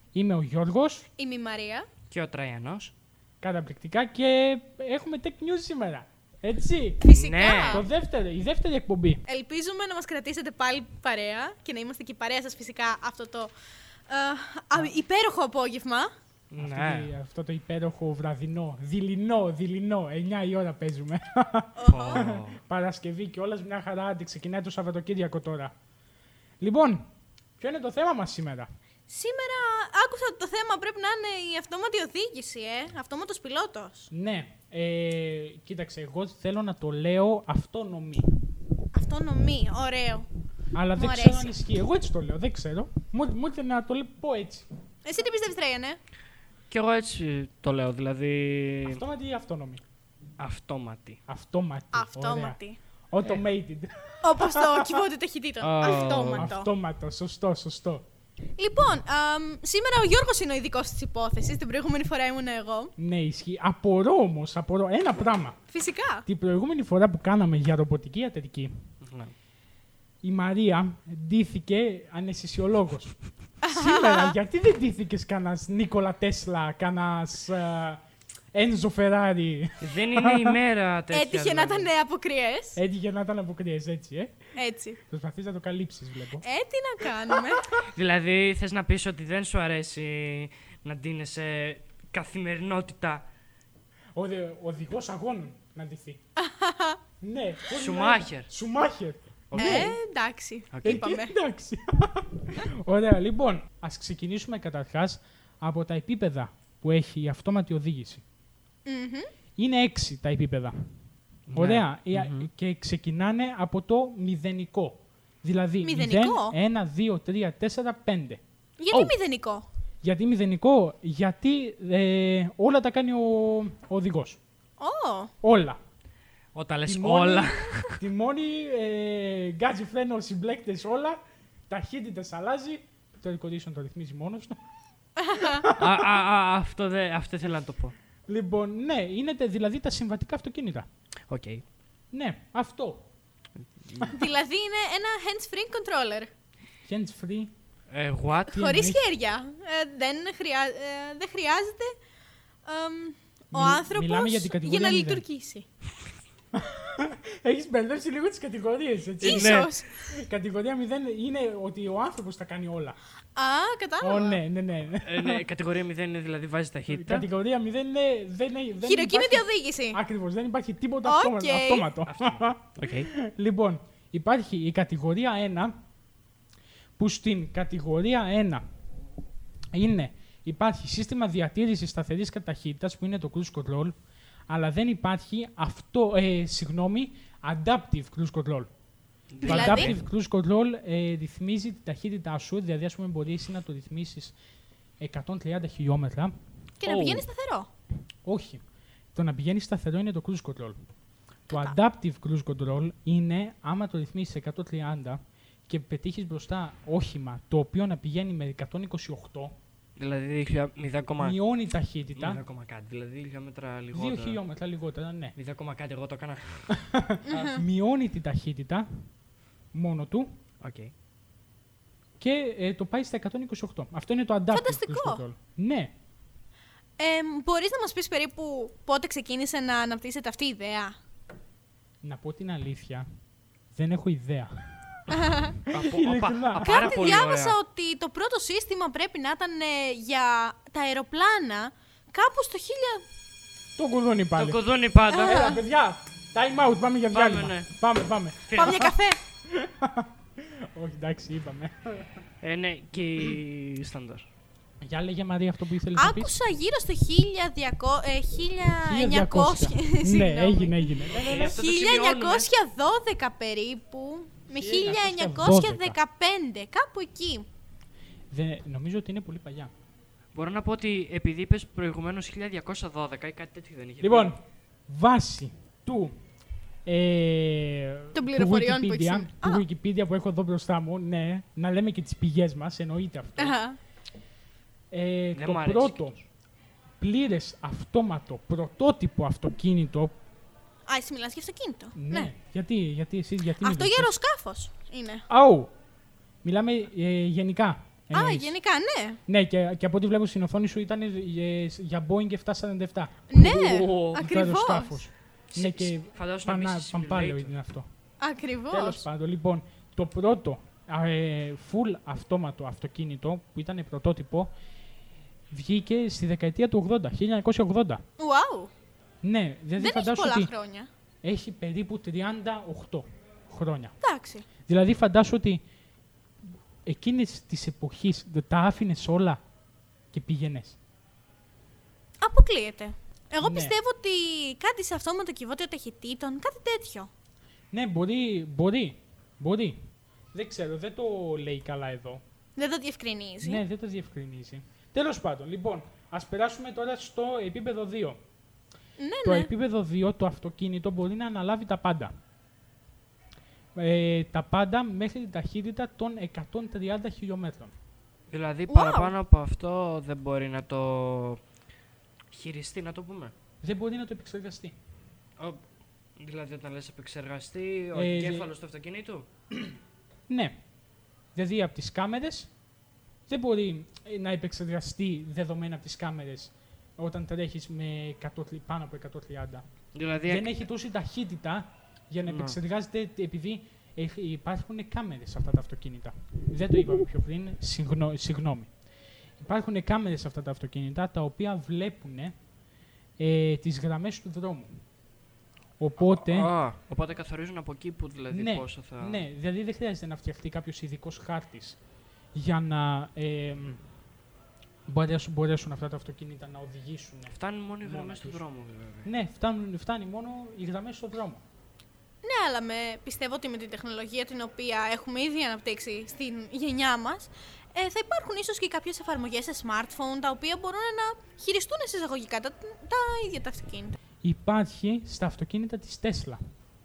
Είμαι ο Γιώργο, Είμαι η Μαρία. Και ο Τραϊανό. καταπληκτικά και έχουμε tech news σήμερα. Έτσι. Φυσικά. Ναι. Το δεύτερο, η δεύτερη εκπομπή. Ελπίζουμε να μας κρατήσετε πάλι παρέα και να είμαστε και η παρέα σας φυσικά αυτό το ε, α, υπέροχο απόγευμα. Ναι. Αυτή- αυτό το υπέροχο βραδινό, δειλινό, δειλινό. 9 η ώρα παίζουμε. Πω. Παρασκευή και όλα μια χαρά. Άντε, ξεκινάει το Σαββατοκύριακο τώρα. Λοιπόν, ποιο είναι το θέμα μα σήμερα. Σήμερα άκουσα ότι το θέμα πρέπει να είναι η αυτόματη οδήγηση, ε, αυτόματος πιλότος. Ναι, ε, κοίταξε, εγώ θέλω να το λέω αυτόνομη. Αυτονομή, ωραίο. Αλλά Μου δεν αρέσει. ξέρω αν ισχύει. Εγώ έτσι το λέω, δεν ξέρω. Μου, μου ήρθε να το λέω πω έτσι. Εσύ τι πιστεύεις, Τρέιανε. Κι εγώ έτσι το λέω, δηλαδή. Αυτόματη ή αυτόνομη. Αυτόματη. Αυτόματη. Αυτόματη. Ωραία. Automated. Όπως το κυβότι ταχυτήτων. Α, Αυτόματο. Αυτόματο, σωστό, σωστό. Λοιπόν, αμ, σήμερα ο Γιώργος είναι ο ειδικό τη υπόθεση. Την προηγούμενη φορά ήμουν εγώ. Ναι, ισχύει. Απορώ όμω, απορώ ένα πράγμα. Φυσικά. Την προηγούμενη φορά που κάναμε για ρομποτική ιατρική, Ναι. η Μαρία ντύθηκε αναισθησιολόγο. Σήμερα, γιατί δεν ντύθηκε κανένα Νίκολα Τέσλα, ε, κανένα Ένζο Φεράρι. Δεν είναι η μέρα τέτοια. Έτυχε να ήταν δηλαδή. αποκριέ. Έτυχε να ήταν αποκριέ, έτσι, ε. Έτσι. Προσπαθεί να το καλύψει, βλέπω. Ε, τι να κάνουμε. Δηλαδή, θε να πει ότι δεν σου αρέσει να ντύνεσαι καθημερινότητα Ο οδηγό αγώνων να ντυθεί. ναι. πώς Σουμάχερ. να- Σουμάχερ. ε, εντάξει. Οκ. Ε, Είπαμε. και- Εντάξει. Ωραία, λοιπόν, α ξεκινήσουμε καταρχά από τα επίπεδα που έχει η αυτόματη οδήγηση. Μμμ. Είναι έξι τα επίπεδα. Ναι. Ωραία. Ε, Μμμ. Και ξεκινάνε από το μηδενικό. Δηλαδή, Μηδενικό? 1, 2, 3, 4, 5. Γιατί Ω. μηδενικό. Γιατί μηδενικό, γιατί ε, όλα τα κάνει ο, ο οδηγό. Ω. Όλα. όταν λε Τιμόνι, όλα. Τιμόνι, ε, γκάζι φρένο, συμπλέκτε όλα. Ταχύτητε αλλάζει. Το air condition το ρυθμίζει μόνο του. α, α, α, αυτό, δε, αυτό ήθελα να το πω. Λοιπόν, ναι, είναι τε- δηλαδή τα συμβατικά αυτοκίνητα. Οκ. Ναι, αυτό. δηλαδή είναι ένα hands-free controller. Hands free. Ε, what? Τι Χωρί εννοείς? χέρια. Ε, δεν, χρειά... ε, δεν χρειάζεται εμ, ο Μι- άνθρωπο μιλάμε για την κατηγορία να μηδέν. λειτουργήσει. Έχει μπερδέψει λίγο τι κατηγορίε, έτσι. Ίσως. Κατηγορία 0 είναι ότι ο άνθρωπο τα κάνει όλα. Α, κατάλαβα. Ω, ναι, ναι, ναι. Ε, ναι, κατηγορία 0 είναι δηλαδή βάζει ταχύτητα. Κατηγορία 0 είναι. Δεν, είναι- δεν Χειροκίνητη οδήγηση. Ακριβώ, δεν υπάρχει τίποτα Οκ. αυτόμα- αυτόματο. Οκ. Λοιπόν, υπάρχει η κατηγορία 1, που στην κατηγορία 1 είναι, υπάρχει σύστημα διατήρησης σταθερής ταχύτητας, που είναι το cruise control, αλλά δεν υπάρχει αυτό, ε, συγγνώμη, adaptive cruise control. Το Δηλαδή? adaptive cruise control ε, ρυθμίζει την ταχύτητά σου, δηλαδή ας πούμε μπορεί εσύ να το ρυθμίσεις 130 χιλιόμετρα. Και να Ω. πηγαίνει σταθερό. Όχι. Το να πηγαίνει σταθερό είναι το cruise control. Το Κατά. adaptive cruise control είναι άμα το ρυθμίσει 130 και πετύχει μπροστά όχημα το οποίο να πηγαίνει με 128, Δηλαδή 0,0 μειώνει ταχύτητα. κάτι. Δηλαδή χιλιόμετρα 2 λιγότερα. χιλιόμετρα λιγότερα, ναι. 0, κάτι, εγώ το έκανα. μειώνει την ταχύτητα μόνο του Οκ. και ε, το πάει στα 128. Αυτό είναι το adaptive Φανταστικό. cruise control. Ναι. Ε, Μπορεί να μα πει περίπου πότε ξεκίνησε να αναπτύσσεται αυτή η ιδέα. Να πω την αλήθεια, δεν έχω ιδέα. Απο- Ειλικρινά. απα- α, πάρα Κάτι πολύ διάβασα ωραία. ότι το πρώτο σύστημα πρέπει να ήταν ε, για τα αεροπλάνα κάπου στο 1000. Το κουδούνι πάλι. Το κουδούνι πάντα. Ε, Έλα, παιδιά, time out, πάμε για Πάμε, διάλειμμα. ναι. Πάμε, πάμε. Πάμε για καφέ. Όχι, εντάξει, είπαμε. Ε, ναι, και η Ε, στάνταρ. Για λέγε Μαρία αυτό που ήθελες να πεις. Άκουσα γύρω στο 1200, ε, 1900. 1900. ναι, συγγνώμη. έγινε, έγινε. Ε, αυτό το σημειώνουμε. 1912 περίπου με 1915, κάπου εκεί. Δεν- νομίζω ότι είναι πολύ παλιά. Μπορώ να πω ότι επειδή είπε προηγουμένω 1212 ή κάτι τέτοιο δεν είχε. πει. Λοιπόν, βάση του. Ε, Των του πληροφοριών που Wikipedia, έχεις. Του Α. Wikipedia που έχω εδώ μπροστά μου, ναι, να λέμε και τις πηγές μας, εννοείται αυτό. Αχα. Ε, Δεν το μ' αρέσει πρώτο πλήρες αυτόματο πρωτότυπο αυτοκίνητο. Α, εσύ μιλάς για αυτοκίνητο. Ναι. Γιατί, γιατί εσείς, γιατί Ναι. Αυτό για μιλήσατε. αεροσκάφο είναι. Αου, Μιλάμε ε, γενικά. Α, εννοείς. γενικά, ναι. Ναι, και, και από ό,τι βλέπω στην οθόνη σου ήταν ε, ε, για Boeing 747. Ναι, Ω, Αυτό το ακριβώς. σκάφος. Ναι, Σ- και σ- φαντάζομαι να πανά, μπεις σε παμπάλαιο simulator. είναι αυτό. Τέλο Ακριβώς. πάντων, λοιπόν, το πρώτο α, ε, full αυτόματο αυτοκίνητο που ήταν πρωτότυπο βγήκε στη δεκαετία του 80, 1980. Wow. Ναι, δηλαδή Δεν έχει φαντάσου πολλά ότι χρόνια. έχει περίπου 38 χρόνια. Εντάξει. Δηλαδή φαντάσου ότι εκείνες της εποχής τα άφηνες όλα και πήγαινες. Αποκλείεται. Εγώ Ναι. πιστεύω ότι κάτι σε αυτό με το κυβότιο ταχυτήτων, κάτι τέτοιο. Ναι, μπορεί, μπορεί, μπορεί. Δεν ξέρω, δεν το λέει καλά εδώ. Δεν το διευκρινίζει. Ναι, δεν το διευκρινίζει. Τέλο πάντων, λοιπόν, α περάσουμε τώρα στο επίπεδο 2. ναι. Το ναι. επίπεδο 2 το αυτοκίνητο μπορεί να αναλάβει τα πάντα. Ε, τα πάντα μέχρι την ταχύτητα των 130 χιλιόμετρων. Δηλαδή Wow. παραπάνω από αυτό δεν μπορεί να το χειριστεί, να το πούμε. Δεν μπορεί να το επεξεργαστεί. Ο- δηλαδή όταν λες επεξεργαστή, ο Ε, εγκέφαλος του αυτοκινήτου. Ναι. Δηλαδή από τις κάμερες δεν μπορεί ε, να επεξεργαστεί δεδομένα από τις κάμερες όταν τρέχεις με 100, πάνω από 130. Δηλαδή δεν έχει τόση ταχύτητα για να Ναι. επεξεργάζεται επειδή έχ- υπάρχουν κάμερε σε αυτά τα αυτοκίνητα. Δεν το είπαμε πιο πριν, συγγνώ- συγγνώμη. Υπάρχουν κάμερε σε αυτά τα αυτοκίνητα τα οποία βλέπουν ε, τι γραμμέ του δρόμου. Οπότε. Α, οπότε καθορίζουν από εκεί που δηλαδή ναι, πόσο θα... ναι, δηλαδή δεν χρειάζεται να φτιαχτεί κάποιο ειδικό χάρτη για να ε, μ, μπορέσουν, μπορέσουν αυτά τα αυτοκίνητα να οδηγήσουν. Φτάνουν μόνο οι Μόνα γραμμές του τους. δρόμου δηλαδή. Ναι, φτάνουν, φτάνει μόνο οι γραμμέ στον δρόμο. Ναι, αλλά με, πιστεύω ότι με την τεχνολογία την οποία έχουμε ήδη αναπτύξει στην γενιά μα, ε, θα υπάρχουν ίσω και κάποιε εφαρμογέ σε smartphone τα οποία μπορούν να χειριστούν εισαγωγικά τα, τα ίδια τα αυτοκίνητα. υπάρχει στα αυτοκίνητα της Tesla.